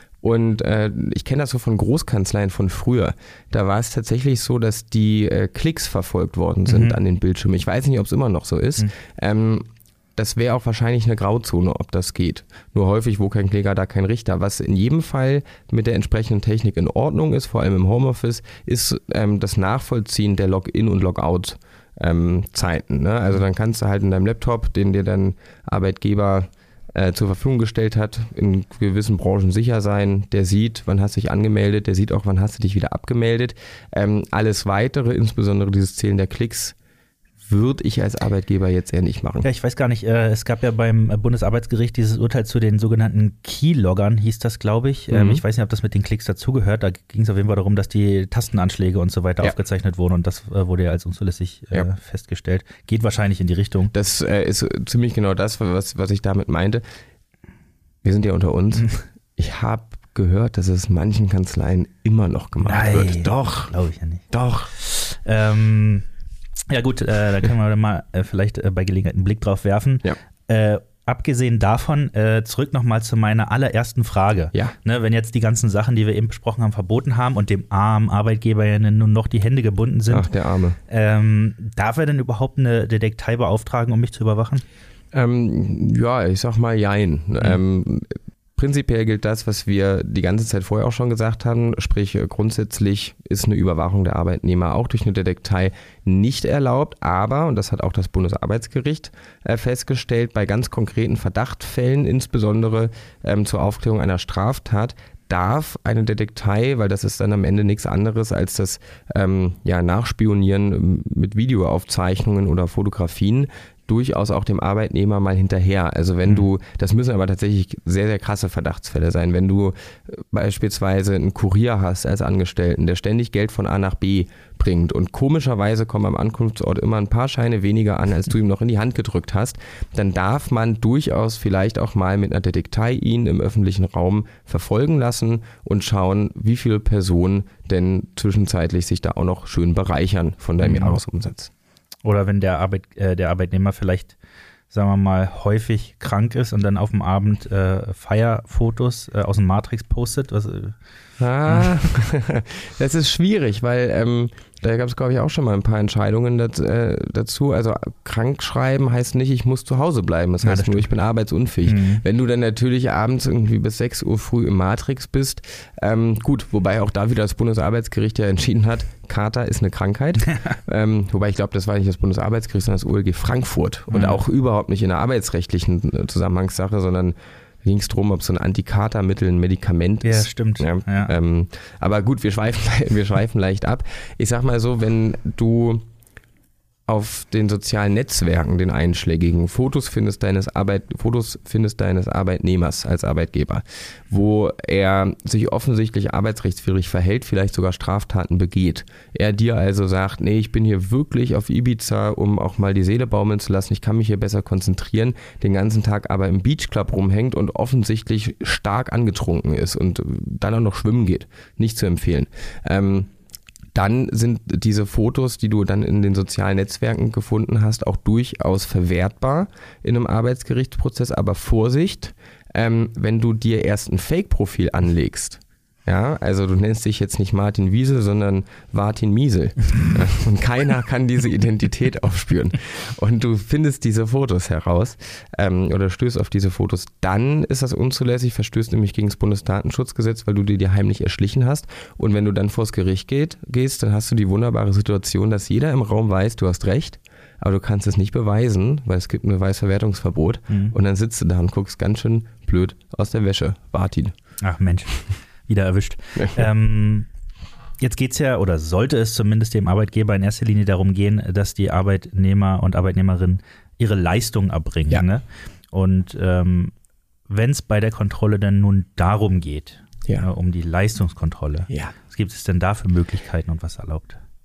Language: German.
und äh, ich kenne das so von Großkanzleien von früher. Da war es tatsächlich so, dass die äh, Klicks verfolgt worden sind Mhm. an den Bildschirmen. Ich weiß nicht, ob es immer noch so ist. Mhm. Ähm, das wäre auch wahrscheinlich eine Grauzone, ob das geht. Nur häufig, wo kein Kläger, da kein Richter. Was in jedem Fall mit der entsprechenden Technik in Ordnung ist, vor allem im Homeoffice, ist ähm, das Nachvollziehen der Login- und Logout. Ähm, Zeiten. Ne? Also dann kannst du halt in deinem Laptop, den dir dein Arbeitgeber äh, zur Verfügung gestellt hat, in gewissen Branchen sicher sein. Der sieht, wann hast du dich angemeldet, der sieht auch, wann hast du dich wieder abgemeldet. Ähm, alles weitere, insbesondere dieses Zählen der Klicks, würde ich als Arbeitgeber jetzt eher nicht machen. Ja, ich weiß gar nicht, äh, es gab ja beim äh, Bundesarbeitsgericht dieses Urteil zu den sogenannten Keyloggern, hieß das, glaube ich. Ähm, Mhm. ich weiß nicht, ob das mit den Klicks dazugehört. Da ging es auf jeden Fall darum, dass die Tastenanschläge und so weiter Ja. aufgezeichnet wurden und das äh, wurde ja als unzulässig äh, Ja. festgestellt. Geht wahrscheinlich in die Richtung. Das äh, ist ziemlich genau das, was, was ich damit meinte. Wir sind ja unter uns. Mhm. Ich habe gehört, dass es manchen Kanzleien immer noch gemacht Nein. wird. Doch, Glaube ich ja nicht. doch. Ähm, ja gut, äh, da können wir dann mal äh, vielleicht äh, bei Gelegenheit einen Blick drauf werfen. Ja. Äh, abgesehen davon, äh, zurück nochmal zu meiner allerersten Frage. Ja. Ne, wenn jetzt die ganzen Sachen, die wir eben besprochen haben, verboten haben und dem armen Arbeitgeber ja nun noch die Hände gebunden sind, Ach, der Arme. ähm, darf er denn überhaupt eine Detektei beauftragen, um mich zu überwachen? Ähm, ja, ich sag mal Jein. Mhm. Ähm, prinzipiell gilt das, was wir die ganze Zeit vorher auch schon gesagt haben, sprich äh, grundsätzlich ist eine Überwachung der Arbeitnehmer auch durch eine Detektei nicht erlaubt, aber, und das hat auch das Bundesarbeitsgericht äh, festgestellt, bei ganz konkreten Verdachtfällen, insbesondere ähm, zur Aufklärung einer Straftat, darf eine Detektei, weil das ist dann am Ende nichts anderes als das ähm, ja, Nachspionieren ähm, mit Videoaufzeichnungen oder Fotografien, durchaus auch dem Arbeitnehmer mal hinterher. Also wenn Mhm. du, das müssen aber tatsächlich sehr, sehr krasse Verdachtsfälle sein, wenn du äh, beispielsweise einen Kurier hast als Angestellten, der ständig Geld von A nach B bringt und komischerweise kommen am Ankunftsort immer ein paar Scheine weniger an, als du ihm noch in die Hand gedrückt hast, dann darf man durchaus vielleicht auch mal mit einer Detektei ihn im öffentlichen Raum verfolgen lassen und schauen, wie viele Personen denn zwischenzeitlich sich da auch noch schön bereichern von deinem Genau. Jahresumsatz. Oder wenn der, Arbeit, äh, der Arbeitnehmer vielleicht, sagen wir mal, häufig krank ist und dann auf dem Abend äh, Feierfotos äh, aus dem Matrix postet. Was, äh, Ah, das ist schwierig, weil ähm, da gab es, glaube ich, auch schon mal ein paar Entscheidungen dat, äh, dazu. Also krank schreiben heißt nicht, ich muss zu Hause bleiben. Das Ja, heißt das nur, ich bin arbeitsunfähig. Mhm. Wenn du dann natürlich abends irgendwie bis 6 Uhr früh im Matrix bist, ähm, gut, wobei auch da wieder das Bundesarbeitsgericht ja entschieden hat, Kater ist eine Krankheit. ähm, wobei ich glaube, das war nicht das Bundesarbeitsgericht, sondern das OLG Frankfurt. Und Mhm. auch überhaupt nicht in der arbeitsrechtlichen äh, Zusammenhangssache, sondern ging es darum, ob so ein Antikatermittel ein Medikament ja, ist. stimmt. Ja, Ja. Ähm, aber gut, wir schweifen, wir schweifen leicht ab. Ich sag mal so, wenn du auf den sozialen Netzwerken, den einschlägigen, Fotos findest deines Arbeit, Fotos findest deines Arbeitnehmers als Arbeitgeber, wo er sich offensichtlich arbeitsrechtswidrig verhält, vielleicht sogar Straftaten begeht. Er dir also sagt, nee, ich bin hier wirklich auf Ibiza, um auch mal die Seele baumeln zu lassen, ich kann mich hier besser konzentrieren, den ganzen Tag aber im Beachclub rumhängt und offensichtlich stark angetrunken ist und dann auch noch schwimmen geht. Nicht zu empfehlen. Ähm, dann sind diese Fotos, die du dann in den sozialen Netzwerken gefunden hast, auch durchaus verwertbar in einem Arbeitsgerichtsprozess. Aber Vorsicht, ähm, wenn du dir erst ein Fake-Profil anlegst, ja, also du nennst dich jetzt nicht Martin Wiesel, sondern Martin Miesel. Und keiner kann diese Identität aufspüren. Und du findest diese Fotos heraus ähm, oder stößt auf diese Fotos, dann ist das unzulässig, verstößt nämlich gegen das Bundesdatenschutzgesetz, weil du dir die heimlich erschlichen hast. Und wenn du dann vors Gericht geht, gehst, dann hast du die wunderbare Situation, dass jeder im Raum weiß, du hast recht, aber du kannst es nicht beweisen, weil es gibt ein Beweisverwertungsverbot. Mhm. Und dann sitzt du da und guckst ganz schön blöd aus der Wäsche. Martin. Ach Mensch, wieder erwischt. ähm, Jetzt geht es ja, oder sollte es zumindest dem Arbeitgeber in erster Linie darum gehen, dass die Arbeitnehmer und Arbeitnehmerinnen ihre Leistung erbringen. Ja. Ne? Und ähm, wenn es bei der Kontrolle dann nun darum geht, Ja. ne, um die Leistungskontrolle, Ja. was gibt es denn da für Möglichkeiten und was erlaubt?